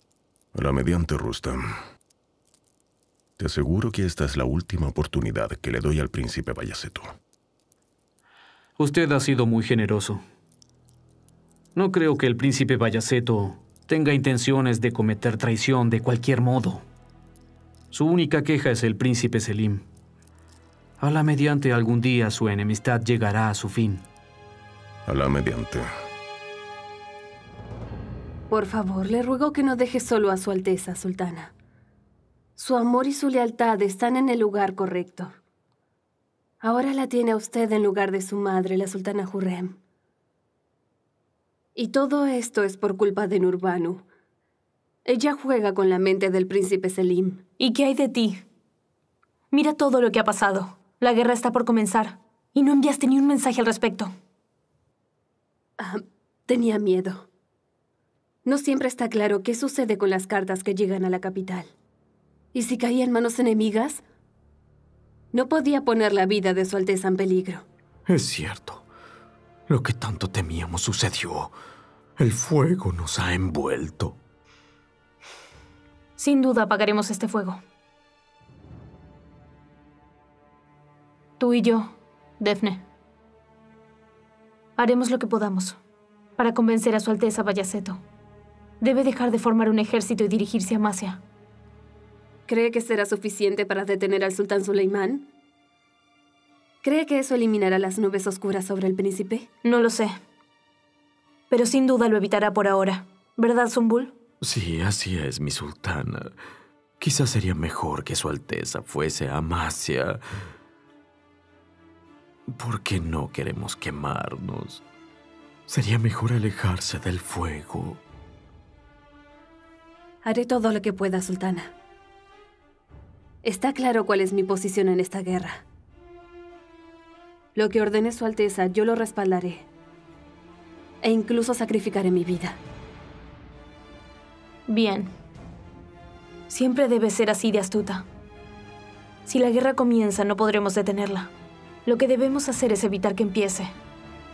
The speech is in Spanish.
A la mediante, Rustam. Te aseguro que esta es la última oportunidad que le doy al príncipe Bayaceto. Usted ha sido muy generoso. No creo que el príncipe Bayaceto tenga intenciones de cometer traición de cualquier modo. Su única queja es el príncipe Selim. A la mediante algún día su enemistad llegará a su fin. A la mediante. Por favor, le ruego que no deje solo a Su Alteza, Sultana. Su amor y su lealtad están en el lugar correcto. Ahora la tiene a usted en lugar de su madre, la Sultana Hurrem. Y todo esto es por culpa de Nurbanu. Ella juega con la mente del príncipe Selim. ¿Y qué hay de ti? Mira todo lo que ha pasado. La guerra está por comenzar. Y no enviaste ni un mensaje al respecto. Ah, tenía miedo. No siempre está claro qué sucede con las cartas que llegan a la capital. ¿Y si caía en manos enemigas? No podía poner la vida de Su Alteza en peligro. Es cierto. Lo que tanto temíamos sucedió. El fuego nos ha envuelto. Sin duda apagaremos este fuego. Tú y yo, Defne. Haremos lo que podamos para convencer a Su Alteza Bayaceto. Debe dejar de formar un ejército y dirigirse a Masia. ¿Cree que será suficiente para detener al sultán Suleimán? ¿Cree que eso eliminará las nubes oscuras sobre el príncipe? No lo sé. Pero sin duda lo evitará por ahora. ¿Verdad, Zumbul? Sí, así es, mi sultana. Quizás sería mejor que Su Alteza fuese Amasia. Porque no queremos quemarnos. Sería mejor alejarse del fuego. Haré todo lo que pueda, sultana. Está claro cuál es mi posición en esta guerra. Lo que ordene Su Alteza, yo lo respaldaré. E incluso sacrificaré mi vida. Bien. Siempre debe ser así de astuta. Si la guerra comienza, no podremos detenerla. Lo que debemos hacer es evitar que empiece.